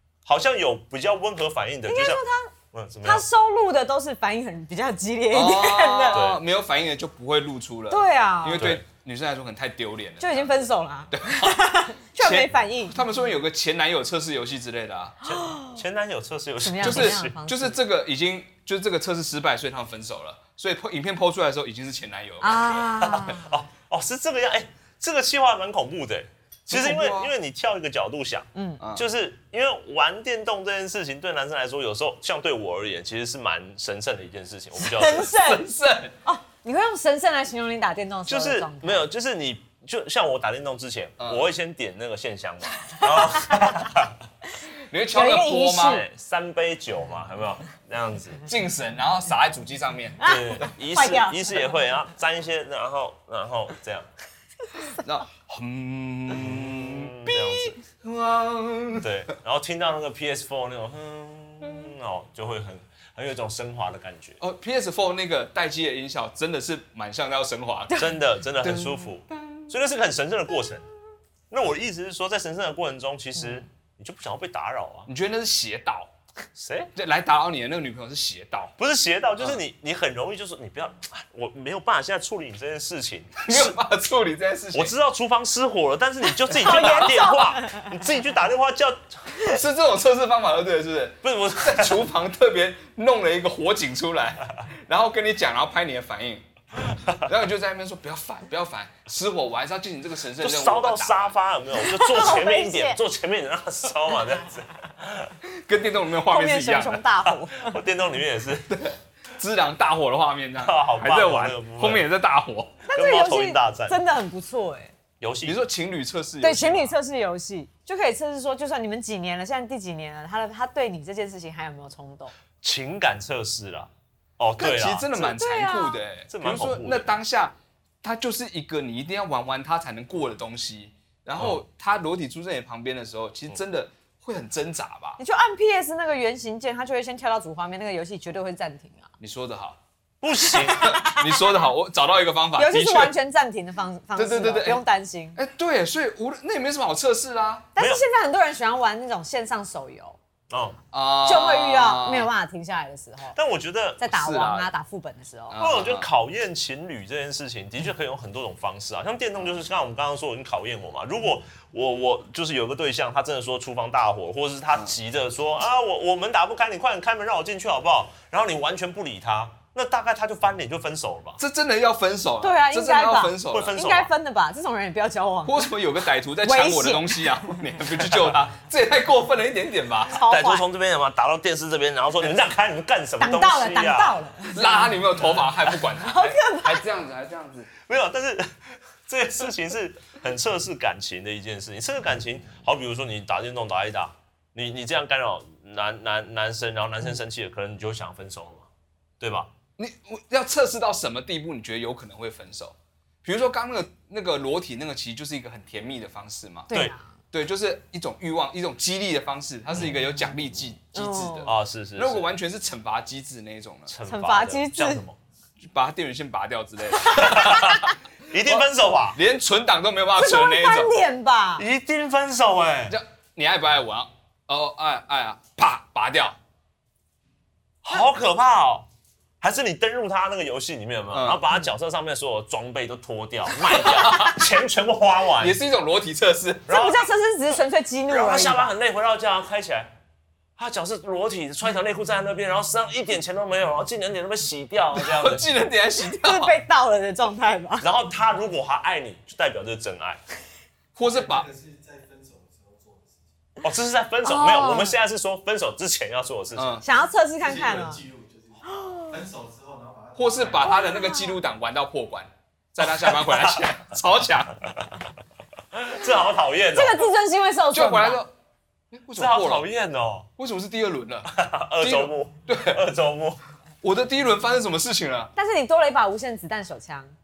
好像有比较温和反应的，就像嗯怎么他样？收录的都是反应很比较激烈一点 的，哦没有反应的就不会露出了。，对啊，因为对对女生来说可能太丢脸了。就已经分手了啊， 就没反应，他们说有个前男友测试游戏之类的啊， 前男友测试有怎么样就怎是么样的方式就是这个已经就是这个测试失败，所以他们分手了。所以 po- 影片抛出来的时候已经是前男友了。啊，哦哦是这个样，哎，这个计划蛮恐怖的。其实因为很恐怖啊因为你跳一个角度想，嗯，啊就是因为玩电动这件事情对男生来说，有时候像对我而言，其实是蛮神圣的一件事情。我不叫神圣神圣哦，你会用神圣来形容你打电动的时就候的是状态没有，就是你就像我打电动之前，嗯我会先点那个线香嘛，你会敲那个波吗有一个？对，三杯酒嘛，有没有那样子？敬神，然后撒在主机上面，对，对对仪啊坏式掉仪式也会，然后沾一些，然后然后这样，然后嗯，嗯，这样子，对，然后听到那个 PS4 那种哼，哦，就会很很有一种升华的感觉，哦，PS4 那个待机的音效真的是蛮像要升华的。真的真的很舒服，所以那是个很神圣的过程。那我的意思是说，在神圣的过程中，其实嗯你就不想要被打扰啊，你觉得那是邪道？谁？对，来打扰你的那个女朋友是邪道，不是邪道，就是你，你很容易就说你不要，啊我没有办法现在处理你这件事情，没有办法处理这件事情。我知道厨房失火了，但是你就自己去打电话，你自己去打电话叫，是这种测试方法就对了，是不是？不是我在 厨房特别弄了一个火警出来，然后跟你讲，然后拍你的反应，然后你就在那边说不要烦，不要烦，失火我还是要进行这个神圣就任务。烧到我把它打沙发有没有？我就坐前面一好危点，险坐前面一点让它烧啊嘛，这样子。完，跟电动里面画后面面是一样熊的熊，大火，我电动里面也是知狼大火的画面这样，啊 好棒还在玩那个部，分后面也在大火。那跟猫头鹰大战真的很不错哎。游戏，你说情侣测试游戏吗？对情侣测试游戏就可以测试说，就算你们几年了，现在第几年了，他的他对你这件事情还有没有冲动？情感测试啦？哦，那对其啦，实真的蛮残酷啊的、欸，这这比如蛮恐怖说的那当下，它就是一个你一定要玩完它才能过的东西。然嗯后它裸体出现你旁边的时候，其实真的会很挣扎吧？嗯你就按 PS 那个圆形键，它就会先跳到主画面，那个游戏绝对会暂停啊。你说的好，不行，你说的好，我找到一个方 法，游啊的戏是确，完全暂停的方方式哦，对对对对不用担心。哎、对，所以无论那也没什么好测试啦，但是没有现在很多人喜欢玩那种线上手游，哦，啊、就会遇到没有办法停下来的时候，但我觉得。在打王是啊、啊打副本的时候，不过我觉得考验情侣这件事情，的确可以有很多种方式啊。像电动就是像我们刚刚说，已经考验我嘛。如果我我就是有个对象，他真的说厨房大火，或者嗯是他急着说啊，我我门打不开，你快点开门让我进去好不好？然后你完全不理他，那大概他就翻脸就分手了吧？这真的要分手了，对啊这真的应该要吧分手会分了。手应该分的吧？这种人也不要交往，为什么有个歹徒在抢我危的险东西啊？ 你还不去救他，这也太过分了一点点吧？超歹徒坏，嗯从这边什么打到电视这边，然后说你们这样开，你们干什么挡东到了，西挡啊到？了，拉他女朋友头发还不管他， 还还这样子，还这样子。没有，但是 这件事情是很测试感情的一件事情。测试感情，好比如说你打电动打一打，你你这样干扰男男男生，然后男生生气了，可能你就想分手了嘛，对吧？你我要测试到什么地步，你觉得有可能会分手？比如说刚那个那个裸体那个，其实就是一个很甜蜜的方式嘛。对对啊，对，就是一种欲望，一种激励的方式，它是一个有奖励机机制的。哦啊，是是是。如果完全是惩罚机制那一种呢，惩罚的机制像什么？就把它电源线拔掉之类的， 一定分手吧？连存档都没有办法这存种那会一翻种。脸吧？一定分手哎、就你爱不爱我啊？哦，爱爱啊，啪拔掉。好可怕哦！还是你登入他那个游戏里面有没有？嗯然后把他角色上面所有装备都脱掉、卖掉，钱全部花完也，是一种裸体测试。这不叫深深，只是纯粹激怒然后他而已下吧。班很累，回到家开起来，他脚是裸体，穿一条内裤站在那边，然后身上一点钱都没有，然后技能点都被洗掉这样我子。技能点还洗就是掉，被盗了的状态 吧？然后他如果还爱你，就代表这是真爱 或是把这个是在分手的时候做的事情，哦，这是在分手、哦没有？我们现在是说分手之前要做的事情。嗯，想要测试看看这啊是一个，记录就是分手之后，然后把它或是把他的那个记录档玩到破关，在他下班回来 前超强，这好讨厌哦这，个自尊心会受就损回吧来说，诶为什这么好破讨了？厌哦，为什么是第二轮了？二周目，对，二周目。我的第一轮发生什么事情了？但是你多了一把无限子弹手枪，